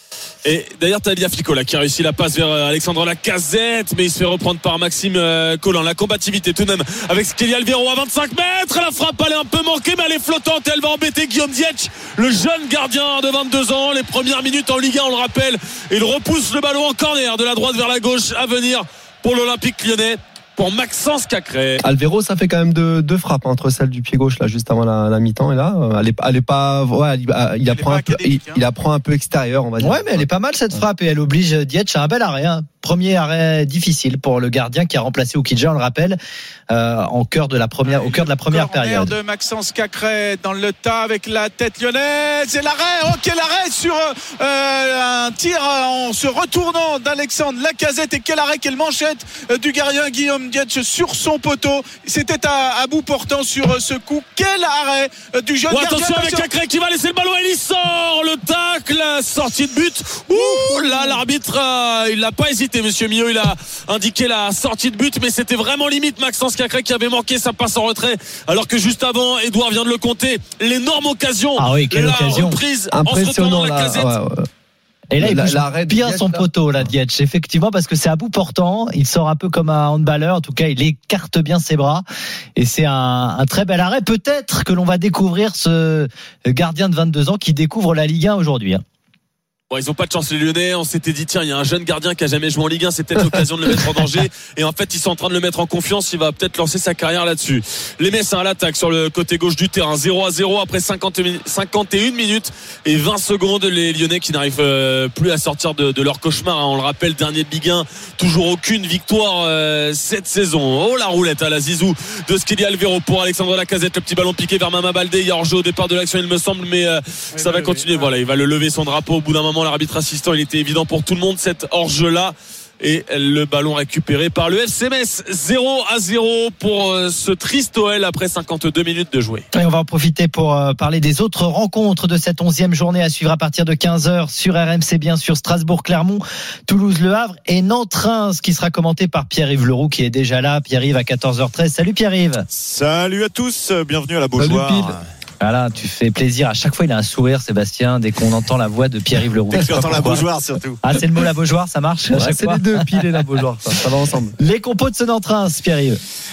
Et d'ailleurs, Talia Fico là, qui a réussi la passe vers euh, Alexandre Lacazette, mais il se fait reprendre par Maxime euh, Collant. La combativité tout de même avec Skelly Alvero à 25 mètres. La frappe, elle est un peu manquée, mais elle est flottante. Elle va embêter Guillaume Dietsch, le jeune gardien de 22 ans. Les premières minutes en Ligue 1, on le rappelle. Il repousse le ballon en corner de la droite vers la gauche à venir pour l'Olympique lyonnais. Pour Maxence Cacré. Alvero, ça fait quand même deux, deux frappes hein, entre celle du pied gauche là juste avant la, la mi-temps et là, euh, elle est, elle est pas, ouais, il, il apprend pas un peu, il, académique, hein. il apprend un peu extérieur, on va dire. Ouais, mais elle est pas mal cette frappe et elle oblige Dietsch à un bel arrêt. hein. Premier arrêt difficile pour le gardien qui a remplacé Oukidja, on le rappelle, euh, en cœur de la première, au cœur de la première période. de Maxence Cacré dans le tas avec la tête lyonnaise et l'arrêt. Oh quel arrêt sur euh, un tir en se retournant d'Alexandre Lacazette et quel arrêt, quelle manchette euh, du gardien Guillaume Sur son poteau. C'était à, à bout portant sur euh, ce coup. Quel arrêt euh, du jeune Oh, gardien. attention avec. Cacré qui va laisser le ballon et il sort le tacle, la sortie de but. Ouh là l'arbitre euh, il n'a pas hésité monsieur Millot, il a indiqué la sortie de but mais c'était vraiment limite Maxence Cacré qui avait manqué sa passe en retrait alors que juste avant Edouard vient de le compter, l'énorme occasion. Ah oui, quelle la occasion. reprise en se Impressionnant retournant la là. casette. ouais, ouais. Et là, il bouge bien Dietz, son poteau, là, Dietz, effectivement, parce que c'est à bout portant. Il sort un peu comme un handballeur. En tout cas, il écarte bien ses bras. Et c'est un, un très bel arrêt. Peut-être que l'on va découvrir ce gardien de 22 ans qui découvre la Ligue 1 aujourd'hui. Hein. Bon, ils ont pas de chance les Lyonnais. On s'était dit tiens, il y a un jeune gardien qui a jamais joué en Ligue 1, c'est peut-être l'occasion de le mettre en danger. Et en fait, ils sont en train de le mettre en confiance. Il va peut-être lancer sa carrière là-dessus. Les Messins à l'attaque sur le côté gauche du terrain, 0 à 0 après 50 mi- 51 minutes et 20 secondes. Les Lyonnais qui n'arrivent euh, plus à sortir de, de leur cauchemar. hein. On le rappelle, dernier Ligue 1, toujours aucune victoire euh, cette saison. Oh la roulette à la Zizou de Skili Alvero pour Alexandre Lacazette. Le petit ballon piqué vers Mama Baldé. Il y a hors-jeu au départ de l'action, il me semble, mais euh, ça va continuer. Voilà, il va le lever son drapeau au bout d'un moment. L'arbitre assistant, il était évident pour tout le monde cet hors-jeu là. Et le ballon récupéré par le FC Metz 0 à 0 pour euh, ce triste OL après 52 minutes de jouer. Et on va en profiter pour euh, parler des autres rencontres de cette onzième journée à suivre à partir de 15h sur RMC, bien sûr, Strasbourg-Clermont, Toulouse-Le Havre et Nantes-Reims qui sera commenté par Pierre-Yves Leroux qui est déjà là. Pierre-Yves à 14h13. Salut Pierre-Yves. Salut à tous, bienvenue à la Beaujoire. Voilà, tu fais plaisir. À chaque fois, il a un sourire, Sébastien, dès qu'on entend la voix de Pierre-Yves Leroux. Dès pas j'entends la. Beaujoire surtout. Ah, c'est le mot la Beaujoire, ça marche Ouais, c'est les deux, pile et la Beaujoire, ça, ça va ensemble. Les compos de ce Nantes-Reims, Pierre-Yves.